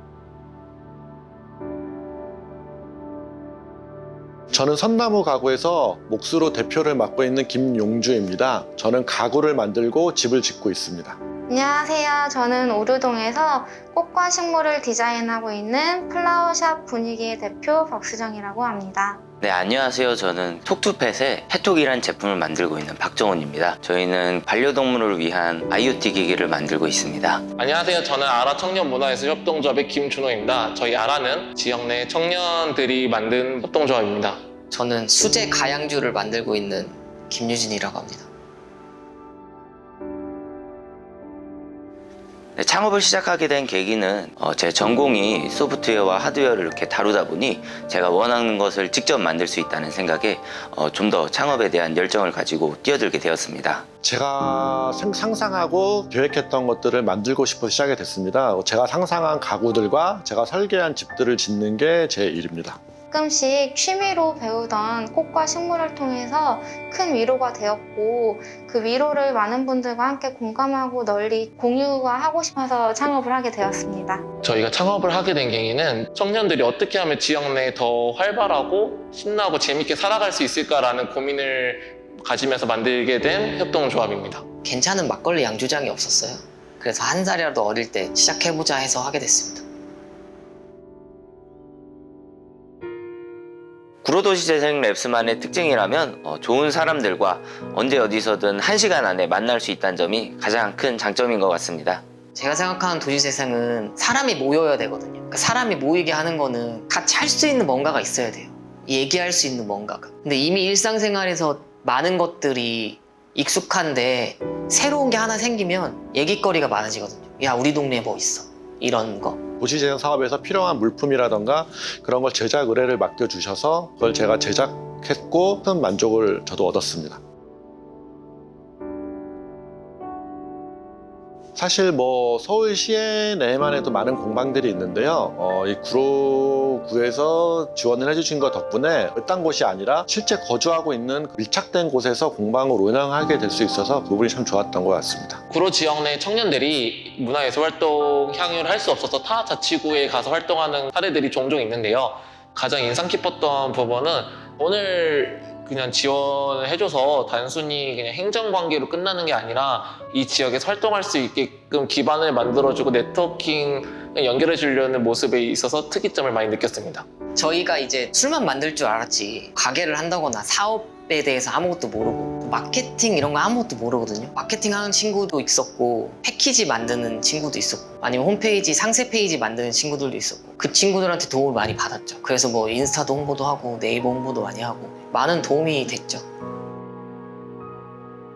저는 선나무 가구에서 목수로 대표를 맡고 있는 김용주입니다. 저는 가구를 만들고 집을 짓고 있습니다. 안녕하세요. 저는 오류동에서 꽃과 식물을 디자인하고 있는 플라워샵 분위기의 대표 박수정이라고 합니다. 네, 안녕하세요. 저는 톡투펫의 해톡이란 제품을 만들고 있는 박정훈입니다. 저희는 반려동물을 위한 IoT 기기를 만들고 있습니다. 안녕하세요. 저는 아라 청년 문화예술 협동조합의 김준호입니다. 저희 아라는 지역 내 청년들이 만든 협동조합입니다. 저는 수제 가양주를 만들고 있는 김유진이라고 합니다. 네, 창업을 시작하게 된 계기는 어, 제 전공이 소프트웨어와 하드웨어를 이렇게 다루다 보니 제가 원하는 것을 직접 만들 수 있다는 생각에 어, 좀 더 창업에 대한 열정을 가지고 뛰어들게 되었습니다. 제가 생- 상상하고 계획했던 것들을 만들고 싶어 시작이 됐습니다. 제가 상상한 가구들과 제가 설계한 집들을 짓는 게 제 일입니다. 가끔씩 취미로 배우던 꽃과 식물을 통해서 큰 위로가 되었고 그 위로를 많은 분들과 함께 공감하고 널리 공유가 하고 싶어서 창업을 하게 되었습니다. 저희가 창업을 하게 된 계기는 청년들이 어떻게 하면 지역 내에 더 활발하고 신나고 재밌게 살아갈 수 있을까라는 고민을 가지면서 만들게 된 협동조합입니다. 괜찮은 막걸리 양주장이 없었어요. 그래서 한 살이라도 어릴 때 시작해보자 해서 하게 됐습니다. 구로도시 재생 랩스만의 특징이라면 어, 좋은 사람들과 언제 어디서든 한시간 안에 만날 수 있다는 점이 가장 큰 장점인 것 같습니다. 제가 생각하는 도시 세상은 사람이 모여야 되거든요. 그러니까 사람이 모이게 하는 거는 같이 할 수 있는 뭔가가 있어야 돼요. 얘기할 수 있는 뭔가가. 근데 이미 일상생활에서 많은 것들이 익숙한데 새로운 게 하나 생기면 얘기거리가 많아지거든요. 야, 우리 동네에 뭐 있어. 이런 거. 도시재생 사업에서 필요한 물품이라던가 그런 걸 제작 의뢰를 맡겨주셔서 그걸 제가 제작했고 큰 만족을 저도 얻었습니다. 사실 뭐 서울 시내 내에만 해도 많은 공방들이 있는데요. 어, 이 구로구에서 지원을 해주신 것 덕분에 그딴 곳이 아니라 실제 거주하고 있는 그 밀착된 곳에서 공방을 운영하게 될 수 있어서 그 부분이 참 좋았던 것 같습니다. 구로 지역 내 청년들이 문화예술 활동 향유를 할 수 없어서 타 자치구에 가서 활동하는 사례들이 종종 있는데요. 가장 인상 깊었던 부분은 오늘 그냥 지원을 해줘서 단순히 그냥 행정 관계로 끝나는 게 아니라 이 지역에서 활동할 수 있게끔 기반을 만들어주고 네트워킹 연결해 주려는 모습에 있어서 특이점을 많이 느꼈습니다. 저희가 이제 술만 만들 줄 알았지. 가게를 한다거나 사업에 대해서 아무것도 모르고 마케팅 이런 거 아무것도 모르거든요. 마케팅 하는 친구도 있었고 패키지 만드는 친구도 있었고 아니면 홈페이지 상세 페이지 만드는 친구들도 있었고 그 친구들한테 도움을 많이 받았죠. 그래서 뭐 인스타도 홍보도 하고 네이버 홍보도 많이 하고 많은 도움이 됐죠